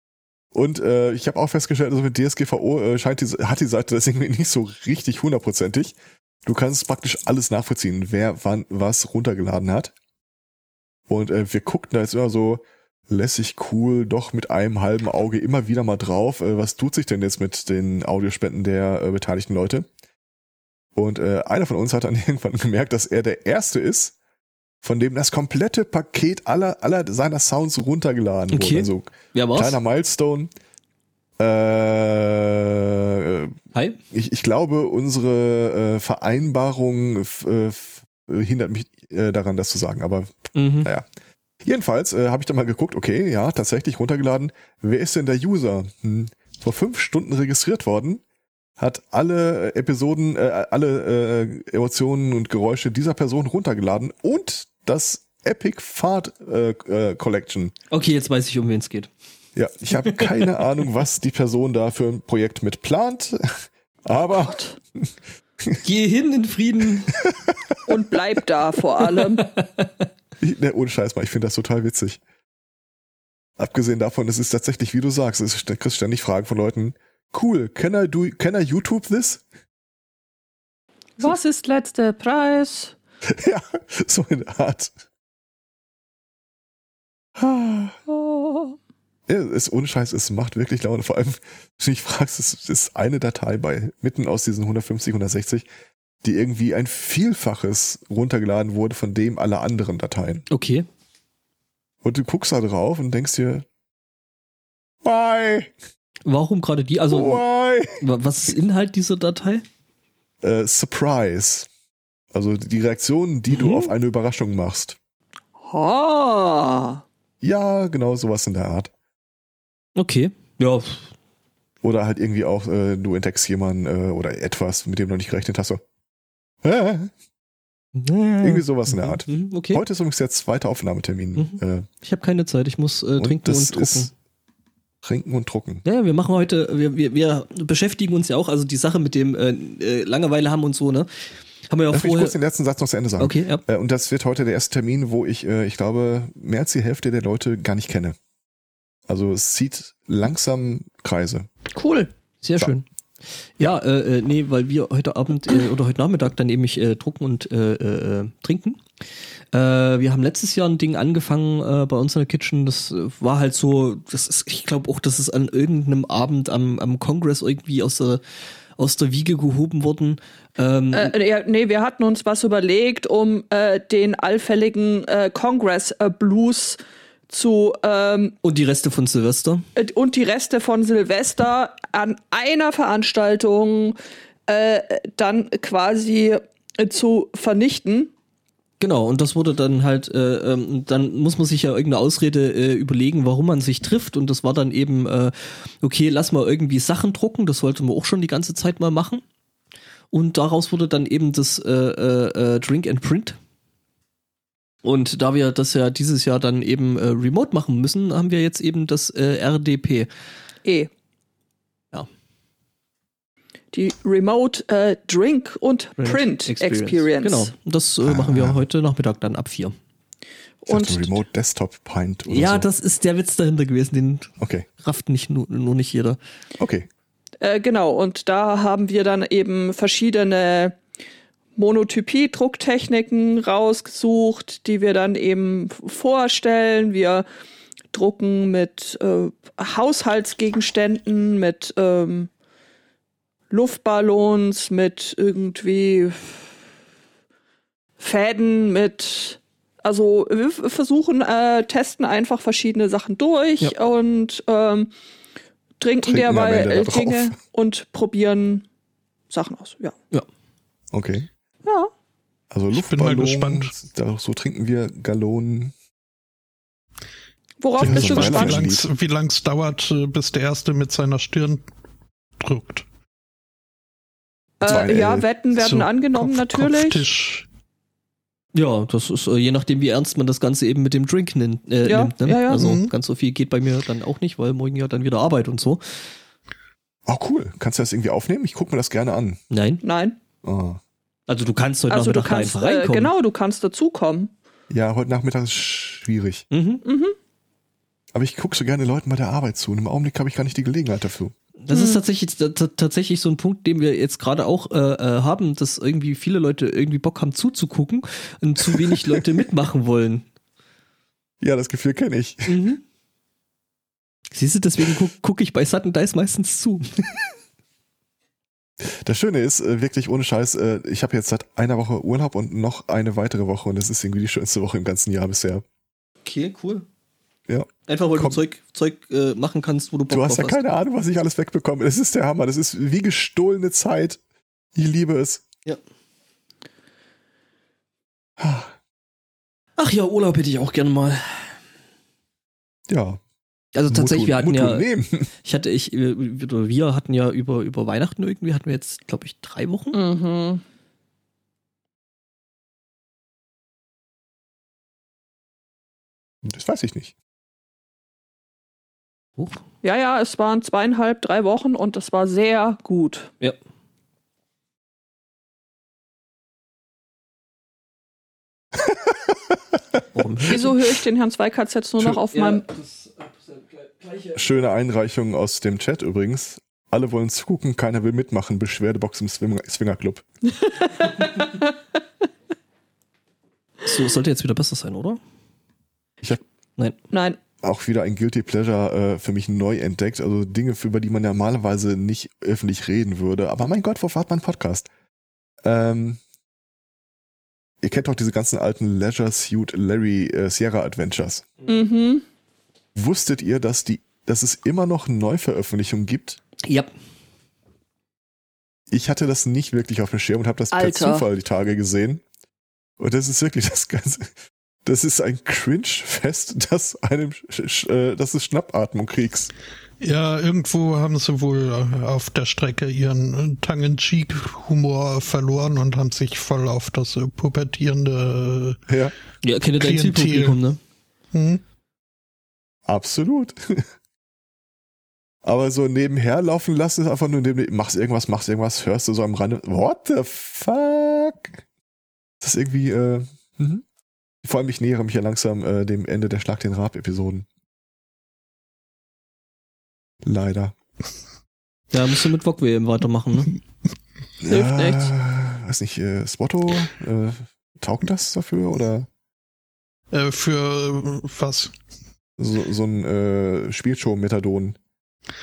Und äh, ich habe auch festgestellt, also mit DSGVO äh, scheint die, hat die Seite das irgendwie nicht so richtig hundertprozentig. Du kannst praktisch alles nachvollziehen, wer wann was runtergeladen hat. Und äh, wir guckten da jetzt immer so lässig cool, doch mit einem halben Auge immer wieder mal drauf, äh, was tut sich denn jetzt mit den Audiospenden der äh, beteiligten Leute. Und äh, einer von uns hat dann irgendwann gemerkt, dass er der Erste ist, von dem das komplette Paket aller, aller seiner Sounds runtergeladen Okay. wurde. Also Wer war's? kleiner Milestone. Äh, Hi. ich, ich glaube, unsere äh, Vereinbarung f- äh, f- äh, hindert mich äh, daran, das zu sagen. Aber Mhm. jedenfalls äh, habe ich dann mal geguckt, okay, ja, tatsächlich runtergeladen. Wer ist denn der User? Hm. Vor fünf Stunden registriert worden, hat alle äh, Episoden, äh, alle äh, Emotionen und Geräusche dieser Person runtergeladen und das Epic Fahrt äh, äh, Collection. Okay, jetzt weiß ich, um wen es geht. Ja, ich habe keine Ahnung, was die Person da für ein Projekt mit plant, aber Geh hin in Frieden. und bleib da vor allem. Ich, ne, ohne Scheiß mal, ich finde das total witzig. Abgesehen davon, es ist tatsächlich, wie du sagst, es ist, du kriegst ständig Fragen von Leuten. Cool, can I do, can I YouTube this? Was ist letzter Preis? ja, so in der Art. Ah. Oh. Ja, es ist ohne Scheiß, es macht wirklich Laune. Vor allem, wenn ich fragst, es ist eine Datei bei, mitten aus diesen 150, 160, die irgendwie ein Vielfaches runtergeladen wurde von dem aller anderen Dateien. Okay. Und du guckst da drauf und denkst dir, why? Warum gerade die? Also, why? wa- was ist Inhalt dieser Datei? Äh, surprise. Also die Reaktion, die Mhm. du auf eine Überraschung machst. Ha. Ja, genau sowas in der Art. Okay. Ja. Oder halt irgendwie auch, äh, du entdeckst jemanden äh, oder etwas, mit dem du nicht gerechnet hast. So. Hä? Irgendwie sowas in der Art. Mhm, Okay. Heute ist übrigens der zweite Aufnahmetermin. Äh, Ich habe keine Zeit. Ich muss äh, trinken das und drucken. ist Trinken und Drucken. Ja, ja, wir machen heute, wir, wir, wir beschäftigen uns ja auch, also die Sache mit dem äh, äh, Langeweile haben und so, ne? Haben wir ja auch Darf ich vorher. kurz den letzten Satz noch zu Ende sagen? Okay, ja. Äh, Und das wird heute der erste Termin, wo ich, äh, ich glaube, mehr als die Hälfte der Leute gar nicht kenne. Also es zieht langsam Kreise. Cool. Sehr So. schön. Ja, äh, äh, nee, weil wir heute Abend äh, oder heute Nachmittag dann eben äh, drucken und äh, äh, äh, trinken. Äh, wir haben letztes Jahr ein Ding angefangen äh, bei uns in der Kitchen. Das äh, war halt so, das ist, ich glaube auch, das ist an irgendeinem Abend am, am Kongress irgendwie aus der, aus der Wiege gehoben worden. Ähm, Äh, ja, nee, wir hatten uns was überlegt, um äh, den allfälligen äh, Congress äh, Blues zu ähm, und die Reste von Silvester. äh, und die Reste von Silvester an einer Veranstaltung äh, dann quasi äh, zu vernichten. Genau, und das wurde dann halt, äh, ähm, dann muss man sich ja irgendeine Ausrede äh, überlegen, warum man sich trifft. Und das war dann eben, äh, okay, lass mal irgendwie Sachen drucken, das wollten wir auch schon die ganze Zeit mal machen. Und daraus wurde dann eben das äh, äh, äh, Drink and Print. Und da wir das ja dieses Jahr dann eben äh, remote machen müssen, haben wir jetzt eben das äh, RDP. Eh. Ja. Die Remote äh, Drink und Print Experience. Genau, das äh, machen wir heute Nachmittag dann ab vier. Ich dachte, Und Remote Desktop Pint oder Ja, so. das ist der Witz dahinter gewesen, den Okay, rafft nicht nur, nur nicht jeder. okay. Äh, genau, und da haben wir dann eben verschiedene Monotypie-Drucktechniken rausgesucht, die wir dann eben vorstellen. Wir drucken mit äh, Haushaltsgegenständen, mit ähm, Luftballons, mit irgendwie Fäden, mit also wir f- versuchen, äh, testen einfach verschiedene Sachen durch Ja. und ähm, trinken, Trinken am derweil Ende äh, da drauf. Dinge und probieren Sachen aus. Ja. Okay. Ja. Also Ich bin mal Luftballon, gespannt. da- so trinken wir Gallonen. Worauf Ja, bist so du ein Wie Weihnachtslied. gespannt? lang's, wie lang's dauert, äh, bis der Erste mit seiner Stirn drückt? Äh, Weil, ja, äh, Wetten werden So, angenommen Kopf- natürlich. Kopftisch. Ja, das ist äh, je nachdem, wie ernst man das Ganze eben mit dem Drink nimmt. Äh, Ja, nimmt ne? ja, ja. Also Mhm. ganz so viel geht bei mir dann auch nicht, weil morgen ja dann wieder Arbeit und so. Oh, cool. Kannst du das irgendwie aufnehmen? Ich gucke mir das gerne an. Nein, Nein. Ah. also du kannst heute Also du Nachmittag da kannst einfach äh, reinkommen. genau, du kannst dazukommen. Ja, heute Nachmittag ist schwierig. Mhm. Aber ich gucke so gerne Leuten bei der Arbeit zu. Und im Augenblick habe ich gar nicht die Gelegenheit dafür. Das Mhm. ist tatsächlich, t- t- tatsächlich so ein Punkt, den wir jetzt gerade auch äh, äh, haben, dass irgendwie viele Leute irgendwie Bock haben zuzugucken und zu wenig Leute mitmachen wollen. Ja, das Gefühl kenne ich. Mhm. Siehst du, deswegen gucke guck ich bei Sutton Dice meistens zu. Das Schöne ist, äh, wirklich ohne Scheiß, äh, ich habe jetzt seit einer Woche Urlaub und noch eine weitere Woche und es ist irgendwie die schönste Woche im ganzen Jahr bisher. Okay, cool. Ja. Einfach weil Komm. du Zeug, Zeug äh, machen kannst, wo du Bock Du hast ja drauf keine Ahnung, was ich alles wegbekomme. Das ist der Hammer. Das ist wie gestohlene Zeit. Ich liebe es. Ach ja, Urlaub hätte ich auch gerne mal. Ja. Also tatsächlich, wir hatten Mut tun, ja, Mut tun, nehmen. ich hatte ich, äh, oder wir hatten ja über, über Weihnachten irgendwie, hatten wir jetzt, glaube ich, drei Wochen. Mhm. Das weiß ich nicht. Hoch. Ja, ja, es waren zweieinhalb, drei Wochen und das war sehr gut. Warum? Wieso höre ich den Herrn Zweikatz jetzt nur noch auf meinem. Schöne Einreichung aus dem Chat übrigens. Alle wollen zugucken, keiner will mitmachen. Beschwerdebox im Swing- Swingerclub. So, es sollte jetzt wieder besser sein, oder? Nein. Auch wieder ein Guilty Pleasure äh, für mich neu entdeckt. Also Dinge, über die man ja normalerweise nicht öffentlich reden würde. Aber mein Gott, wovor hat man einen Podcast? Ähm, ihr kennt doch diese ganzen alten Leisure Suit Larry äh, Sierra Adventures. Mhm. Wusstet ihr, dass, die, dass es immer noch Neuveröffentlichungen gibt? Ja. Ich hatte das nicht wirklich auf dem Schirm und habe das Alter. per Zufall die Tage gesehen. Und das ist wirklich das Ganze. Das ist ein Cringe-Fest, dass, einem, sch- sch- äh, dass du Schnappatmung kriegst. Ja, irgendwo haben sie wohl äh, auf der Strecke ihren Tongue-in-Cheek-Humor verloren und haben sich voll auf das äh, pubertierende. Ja, Ja, kennt ihr dein Klientel. Zielpublikum, ne? Hm? absolut. Aber so nebenher laufen lassen ist einfach nur, neben, machst irgendwas, machst irgendwas, hörst du so am Rande. What the fuck? Das ist irgendwie, äh, mhm. vor allem ich nähere mich ja langsam äh, dem Ende der Schlag den Rab-Episoden. Leider. Ja, musst du mit Wok WM weitermachen, ne? Hilft nichts. Weiß nicht, äh, Spotto, äh, taugt das dafür oder Äh, für äh, was? so, so ein äh, Spielshow-Methadon?